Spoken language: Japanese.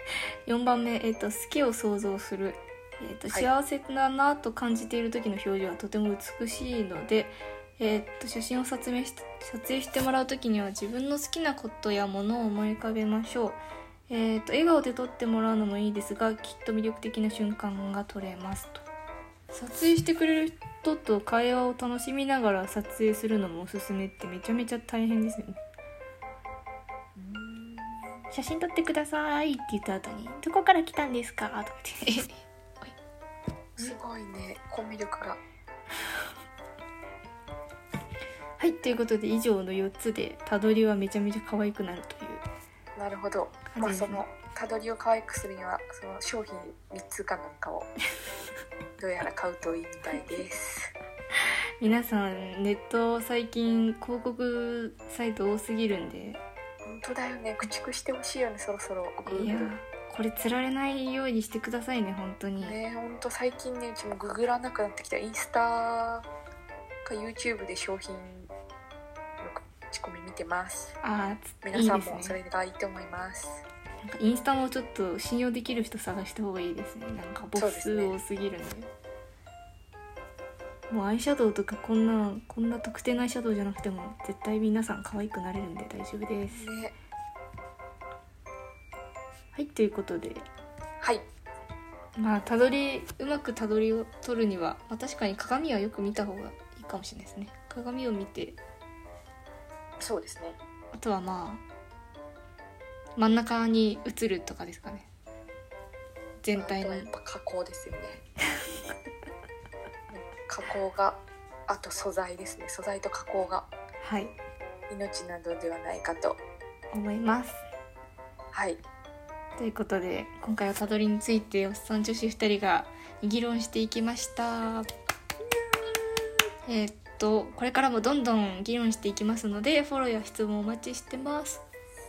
4番目、えー、と好きを想像する、えーとはい幸せだなと感じている時の表情はとても美しいので、えー、と写真を撮影し撮影してもらう時には自分の好きなことやものを思い浮かべましょう、えー、と笑顔で撮ってもらうのもいいですがきっと魅力的な瞬間が撮れますと撮影してくれる人と会話を楽しみながら撮影するのもおすすめってめちゃめちゃ大変ですよね写真撮ってくださいって言った後に「どこから来たんですか?」とかって「えすごいねコミュ力がはいということで以上の4つでたどりはめちゃめちゃ可愛くなるというなるほどま感じであすそねのたどりを可愛くするにはその商品3つかなん かをどうやら買うといいみたいです皆さんネット最近広告サイト多すぎるんで本当だよね駆逐してほしいよねそろそろいや Google これ釣られないようにしてくださいね本当に、ねほんと最近ねうちもググらなくなってきたインスタか YouTube で商品の口コミ見てますああ皆いいさでんもすそねれがいいと思いますなんかインスタもちょっと信用できる人探した方がいいですねなんか母そう数ですね多すぎるんでもうアイシャドウとかこんなこんな特定のアイシャドウじゃなくても絶対皆さん可愛くなれるんで大丈夫ですねはいということではいまあたどりうまくたどりを取るには、まあ、確かに鏡はよく見た方がいいかもしれないですね鏡を見てそうですねあとはまあ真ん中に映るとかですかね全体あとのはやっぱ加工ですよね 加工があと素材ですね素材と加工がはい命などではないかと思いますはいということで今回はたどりについておっさん女子2人が議論していきましたえーっとこれからもどんどん議論していきますのでフォローや質問お待ちしてます